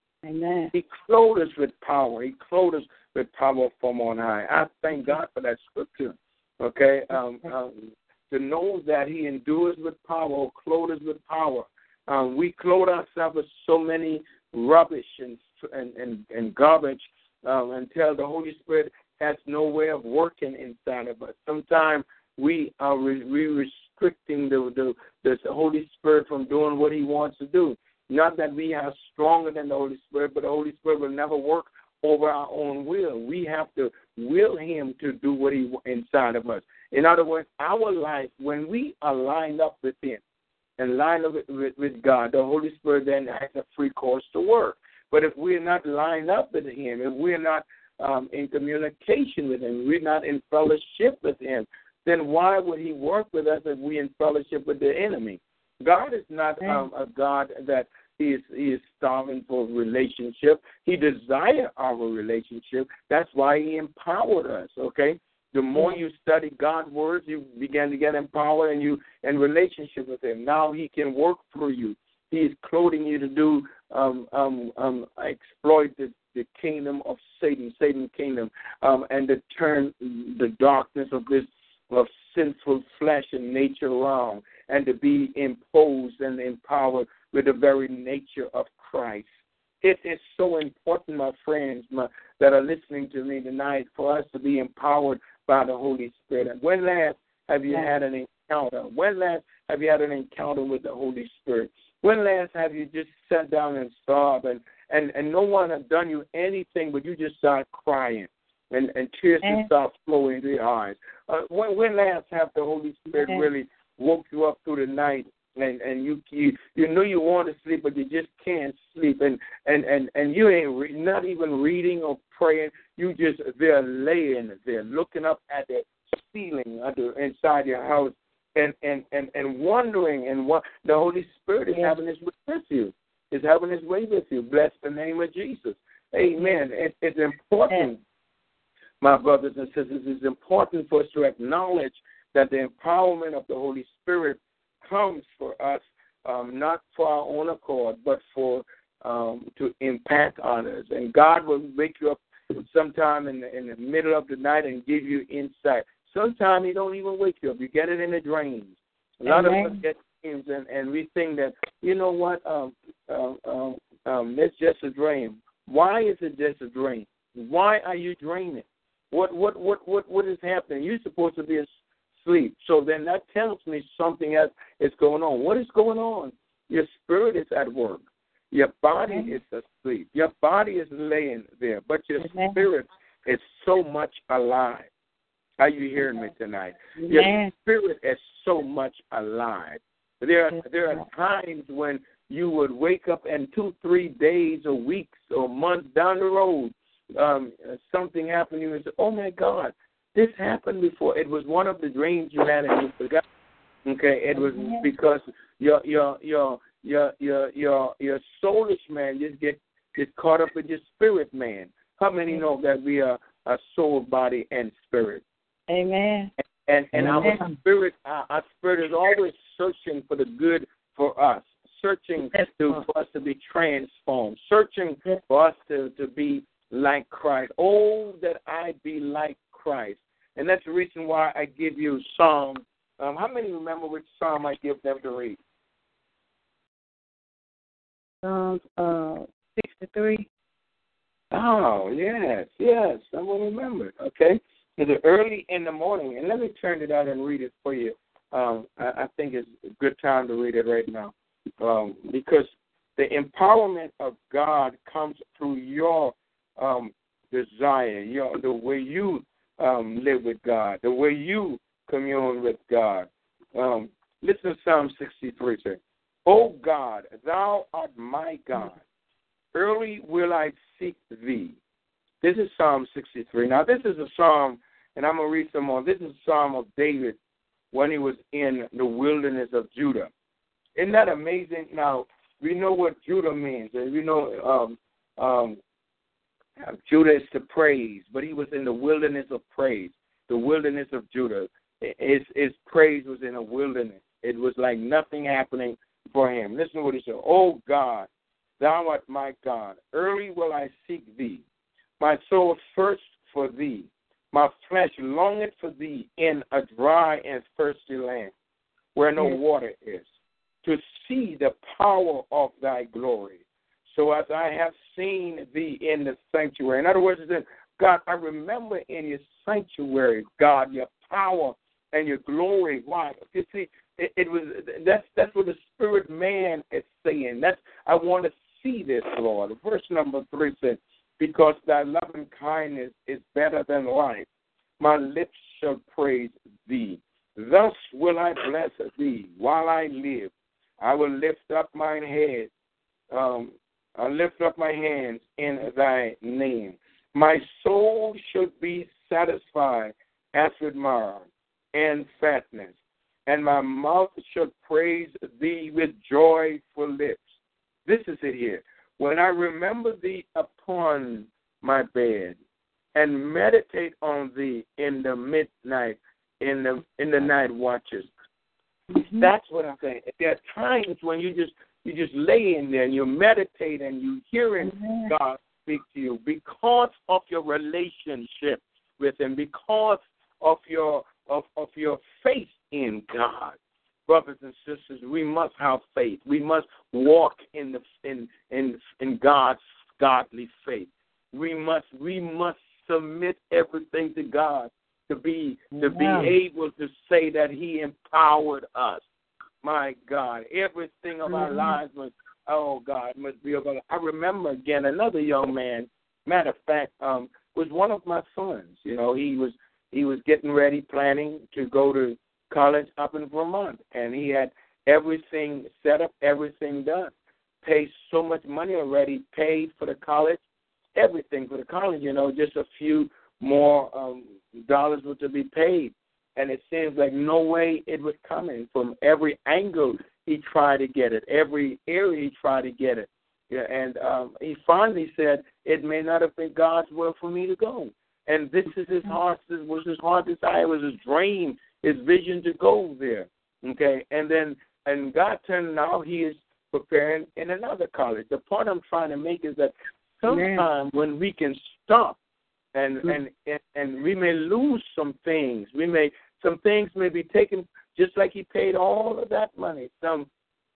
Amen. He clothed us with power. He clothed us with power from on high. I thank God for that scripture. Okay, um, um, to know that He endures with power, clothed us with power. Um, we clothe ourselves with so many rubbish and and and, and garbage um, until the Holy Spirit has no way of working inside of us. Sometimes we are re- we restricting the, the the Holy Spirit from doing what He wants to do. Not that we are stronger than the Holy Spirit, but the Holy Spirit will never work over our own will. We have to will Him to do what He inside of us. In other words, our life when we are lined up with Him and lined up with, with, with God, the Holy Spirit then has a free course to work. But if we're not lined up with Him, if we're not um, in communication with Him, we're not in fellowship with Him, then why would He work with us if we're in fellowship with the enemy? God is not um, a God that he is he is starving for relationship. He desires our relationship. That's why he empowered us. Okay. The more you study God's words, you begin to get empowered and you in relationship with Him. Now He can work through you. He is clothing you to do um, um, um, exploit the, the kingdom of Satan, Satan's kingdom, um, and to turn the darkness of this of sinful flesh and nature around, and to be imposed and empowered with the very nature of Christ. It is so important, my friends my, that are listening to me tonight, for us to be empowered by the Holy Spirit. And when last have you had an encounter? When last have you had an encounter with the Holy Spirit? When last have you just sat down and sobbed and and and no one had done you anything, but you just start crying and and tears just start flowing into your eyes? Uh, when when last have the Holy Spirit really woke you up through the night and and you you you know you want to sleep but you just can't sleep. And and and and you ain't re- not even reading or praying. You just they're laying there looking up at the ceiling under inside your house and and and and wondering and what the holy spirit is having his way with you is having his way with you. Bless the name of jesus. Amen. It, it's important my brothers and sisters it's important for us to acknowledge that the empowerment of the holy spirit comes for us um, not for our own accord, but for um, to impact others. And God will wake you up sometime in the, in the middle of the night and give you insight. Sometimes He don't even wake you up. You get it in the dreams. A lot Amen. of us get dreams, and, and we think that you know what, um, um, um, um, it's just a dream. Why is it just a dream? Why are you dreaming? What what what what what is happening? You're supposed to be asleep. So then that tells me something else is going on. What is going on? Your spirit is at work. Your body is asleep. Your body is laying there, but your Amen. spirit is so much alive. Are you hearing me tonight? Your Amen. spirit is so much alive. There are there are times when you would wake up and two, three days or weeks or months down the road, um, something happened to you and say, Oh my God, this happened before. It was one of the dreams you had and you forgot. Okay, it was mm-hmm. because your your your your your your your soulish man just get get caught up with your spirit man. How many know that we are a soul, body, and spirit? Amen. And and our Amen. spirit, our, our spirit is always searching for the good for us, searching to, for us to be transformed, searching for us to to be like Christ. Oh, that I be like Christ. And that's the reason why I give you Psalm. Um, how many remember which Psalm I give them to read? Psalms uh, 63. Oh, yes, yes. Someone remembered. Okay. It's early in the morning. And let me turn it out and read it for you. Um, I, I think it's a good time to read it right now. um, because the empowerment of God comes through your um, desire, your the way you um, live with God, the way you commune with God. Um, listen to Psalm 63. Say, "O God, Thou art my God. Early will I seek Thee." This is Psalm 63. Now, this is a psalm, and I'm gonna read some more. This is a psalm of David when he was in the wilderness of Judah. Isn't that amazing? Now, we know what Judah means, and we know um, um, Judah is to praise, but he was in the wilderness of praise, the wilderness of Judah. His, his praise was in a wilderness. It was like nothing happening for him. Listen to what he said. Oh God, thou art my God. Early will I seek thee. My soul thirsts for thee. My flesh longeth for thee in a dry and thirsty land where no water is, to see the power of thy glory. So as I have seen thee in the sanctuary. In other words, God, I remember in your sanctuary, God, your power and your glory. Why? You see, it, it was that's that's what the spirit man is saying. That's I want to see this, Lord. Verse number three says, because thy loving kindness is better than life. My lips shall praise thee. Thus will I bless thee while I live. I will lift up mine head. Um, I lift up my hands in thy name. My soul should be satisfied as with marrow and fatness, and my mouth should praise thee with joyful lips. This is it here. When I remember thee upon my bed and meditate on thee in the midnight, in the in the night watches. Mm-hmm. That's what I'm saying. There are times when you just you just lay in there and you meditate and you hearing. God speak to you because of your relationship with Him, because of your of of your faith in God brothers and sisters, we must have faith. We must walk in the in in in God's godly faith. We must we must submit everything to God to be to be able to say that He empowered us. My God, everything of our mm-hmm. lives must oh God must be about. I remember again another young man. Matter of fact, um, was one of my sons. You know, he was he was getting ready, planning to go to college up in Vermont, and he had everything set up, everything done. Paid so much money already, paid for the college, everything for the college. You know, just a few more um, dollars were to be paid, and it seems like no way it was coming from every angle. He tried to get it, every area he tried to get it. Yeah, and um, he finally said, "It may not have been God's will for me to go." And this is his heart. This was his heart desire. It was his dream his vision to go there. Okay, and then and God turned now he is preparing in another college. The point I'm trying to make is that sometimes when we can stop and, mm-hmm. and and and we may lose some things. We may some things may be taken just like he paid all of that money. Some